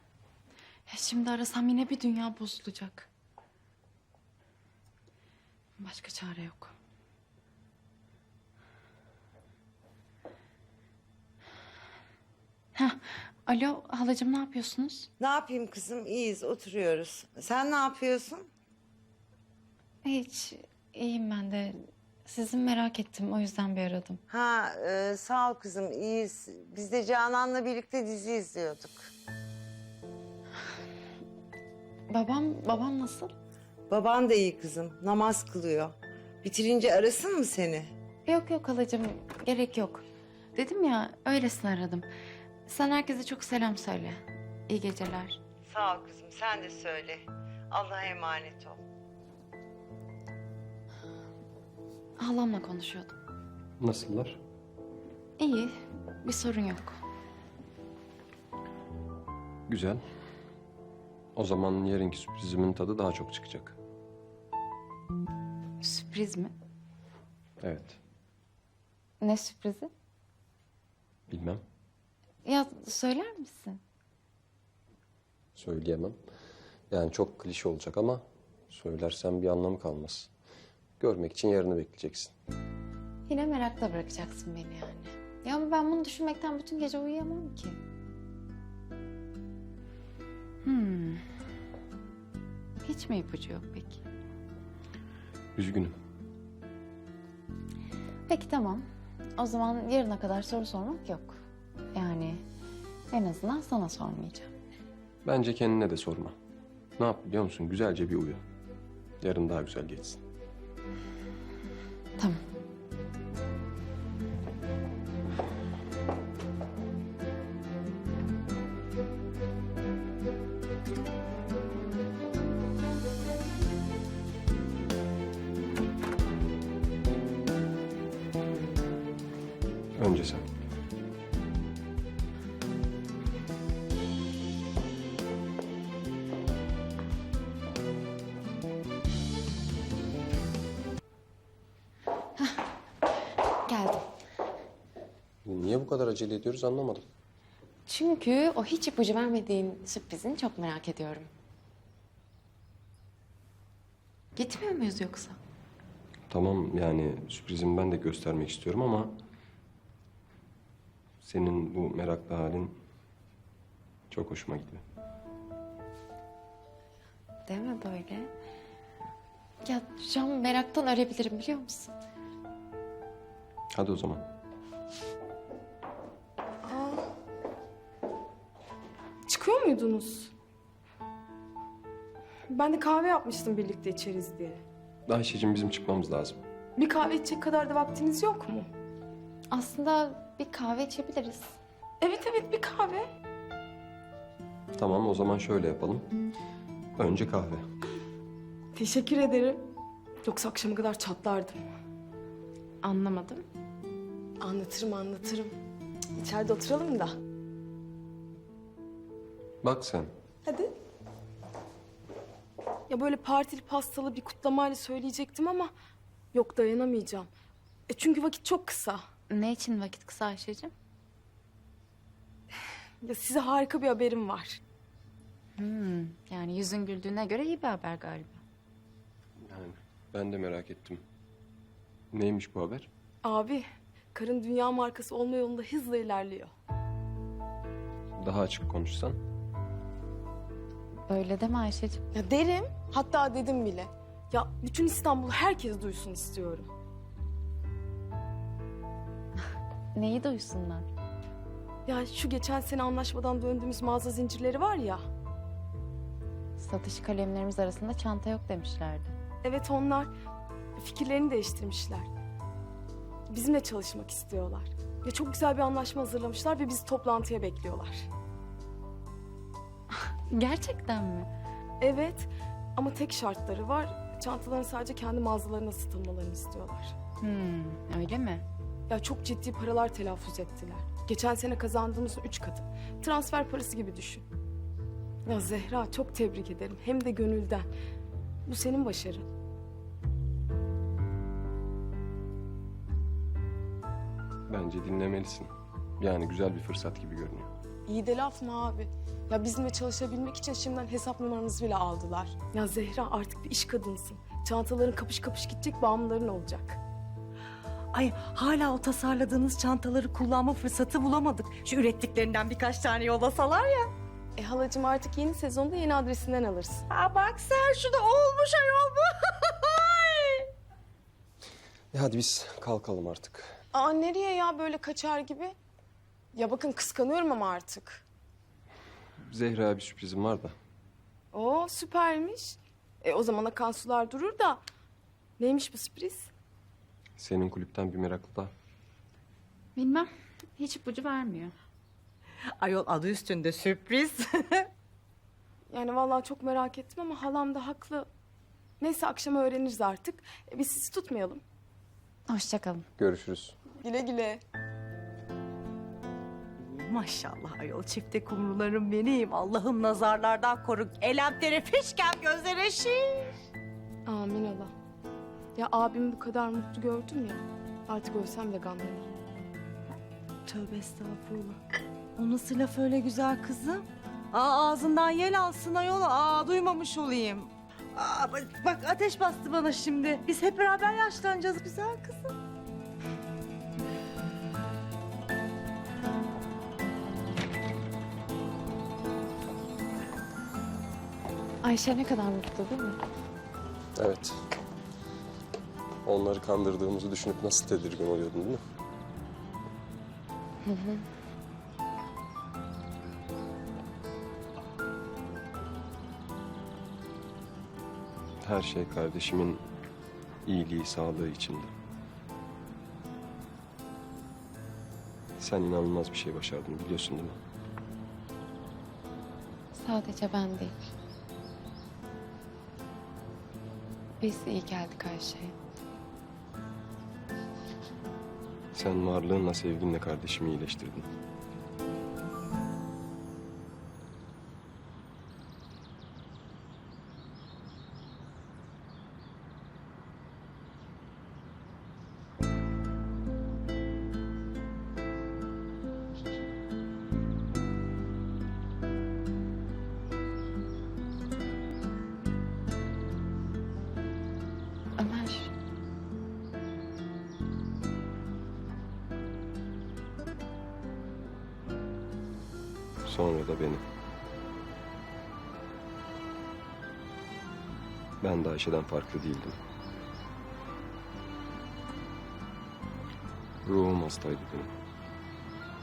Ya şimdi arasam yine bir dünya bozulacak. Başka çare yok. Heh, alo halacığım ne yapıyorsunuz? Ne yapayım kızım? İyiyiz, oturuyoruz. Sen ne yapıyorsun? Hiç iyiyim ben de. Sizi merak ettim o yüzden bir aradım. Ha, e, sağ ol kızım, iyiyiz. Biz de Canan'la birlikte dizi izliyorduk. Babam, babam nasıl? Baban da iyi kızım, namaz kılıyor. Bitirince arasın mı seni? Yok yok halacığım gerek yok. Dedim ya öylesine aradım. Sen herkese çok selam söyle. İyi geceler. Sağ ol kızım, sen de söyle. Allah'a emanet ol. Halamla konuşuyordum. Nasıllar? İyi bir sorun yok. Güzel. O zaman yarınki sürprizimin tadı daha çok çıkacak. Sürpriz mi? Evet. Ne sürprizi? Bilmem. Ya söyler misin? Söyleyemem. Yani çok klişe olacak ama söylersem bir anlamı kalmaz. Görmek için yarını bekleyeceksin. Yine merakla bırakacaksın beni yani. Ya ama ben bunu düşünmekten bütün gece uyuyamam ki. Hmm. Hiç mi ipucu yok peki? Üzgünüm. Peki tamam. O zaman yarına kadar soru sormak yok. Yani en azından sana sormayacağım. Bence kendine de sorma. Ne yap biliyor musun? Güzelce bir uyu. Yarın daha güzel geçsin. Niye bu kadar acele ediyoruz anlamadım. Çünkü o hiç ipucu vermediğin sürprizini çok merak ediyorum. Gitmiyor muyuz yoksa? Tamam yani sürprizimi ben de göstermek istiyorum ama... ...senin bu meraklı halin çok hoşuma. Değil mi böyle? Ya şu an meraktan ölebilirim biliyor musun? Hadi o zaman. Çıkıyor muydunuz? Ben de kahve yapmıştım birlikte içeriz diye. Ayşe'cim bizim çıkmamız lazım. Bir kahve içecek kadar da vaktiniz yok mu? Aslında bir kahve içebiliriz. Evet evet bir kahve. Tamam o zaman şöyle yapalım. Önce kahve. Teşekkür ederim. Yoksa akşama kadar çatlardım. Anlamadım. Anlatırım anlatırım. İçeride oturalım da. Bak sen. Hadi. Ya böyle partili pastalı bir kutlamayla söyleyecektim ama... Yok dayanamayacağım. E çünkü vakit çok kısa. Ne için vakit kısa Ayşe'cim? Ya size harika bir haberim var. Hmm, yani yüzün güldüğüne göre iyi bir haber galiba. Yani ben de merak ettim. Neymiş bu haber? Abi, karın dünya markası olma yolunda hızla ilerliyor. Daha açık konuşsan. Öyle deme Ayşe'cim. Ya derim, hatta dedim bile. Ya bütün İstanbul herkes duysun istiyorum. Neyi duysunlar? Ya şu geçen sene anlaşmadan döndüğümüz mağaza zincirleri var ya. Satış kalemlerimiz arasında çanta yok demişlerdi. Evet onlar fikirlerini değiştirmişler. Bizimle çalışmak istiyorlar. Ya çok güzel bir anlaşma hazırlamışlar ve bizi toplantıya bekliyorlar. Gerçekten mi? Evet ama tek şartları var. Çantaların sadece kendi mağazalarına satılmalarını istiyorlar. Hmm, öyle mi? Ya çok ciddi paralar telaffuz ettiler. Geçen sene kazandığımızın üç katı. Transfer parası gibi düşün. Ya Zehra çok tebrik ederim. Hem de gönülden. Bu senin başarın. Bence dinlemelisin. Yani güzel bir fırsat gibi görünüyor. İyi de laf mı abi? Ya bizimle çalışabilmek için şimdiden hesap numaramızı bile aldılar. Ya Zehra artık bir iş kadınsın. Çantaların kapış kapış gidecek, bağımlıların olacak. Ay hala o tasarladığınız çantaları kullanma fırsatı bulamadık. Şu ürettiklerinden birkaç tane yollasalar ya. E halacığım artık yeni sezonda yeni adresinden alırsın. Ha bak sen şu da olmuş ayol bu. E hadi biz kalkalım artık. Aa nereye ya böyle kaçar gibi? Ya bakın kıskanıyorum ama artık. Zehra bir sürprizim var da. Oo süpermiş. E o zaman akan sular durur da. Neymiş bu sürpriz? Senin kulüpten bir meraklı da. Bilmem. Hiç ipucu vermiyor. Ayol adı üstünde sürpriz. Yani vallahi çok merak ettim ama halam da haklı. Neyse akşam öğreniriz artık. E, biz sizi tutmayalım. Hoşçakalın. Görüşürüz. Güle güle. Maşallah ayol çifte kumrularım benim. Allah'ım nazarlardan koru. Elem terefişken gözlere şiş. Amin Allah. Ya abimi bu kadar mutlu gördüm ya. Artık ölsem de gamlanır. Tövbe estağfurullah. O nasıl laf öyle güzel kızım? Aa, ağzından yel alsın ayol. Aa, duymamış olayım. Aa, bak, bak ateş bastı bana şimdi. Biz hep beraber yaşlanacağız güzel kızım. Ayşe ne kadar mutlu değil mi? Evet. Onları kandırdığımızı düşünüp nasıl tedirgin oluyordun değil mi? Her şey kardeşimin iyiliği, sağlığı içinde. Sen inanılmaz bir şey başardın biliyorsun değil mi? Sadece ben değil. Biz iyi geldik Ayşe'ye. Sen varlığınla, sevginle kardeşimi iyileştirdin. Sonra da beni. Ben de Ayşe'den farklı değildim. Ruhum hastaydı benim.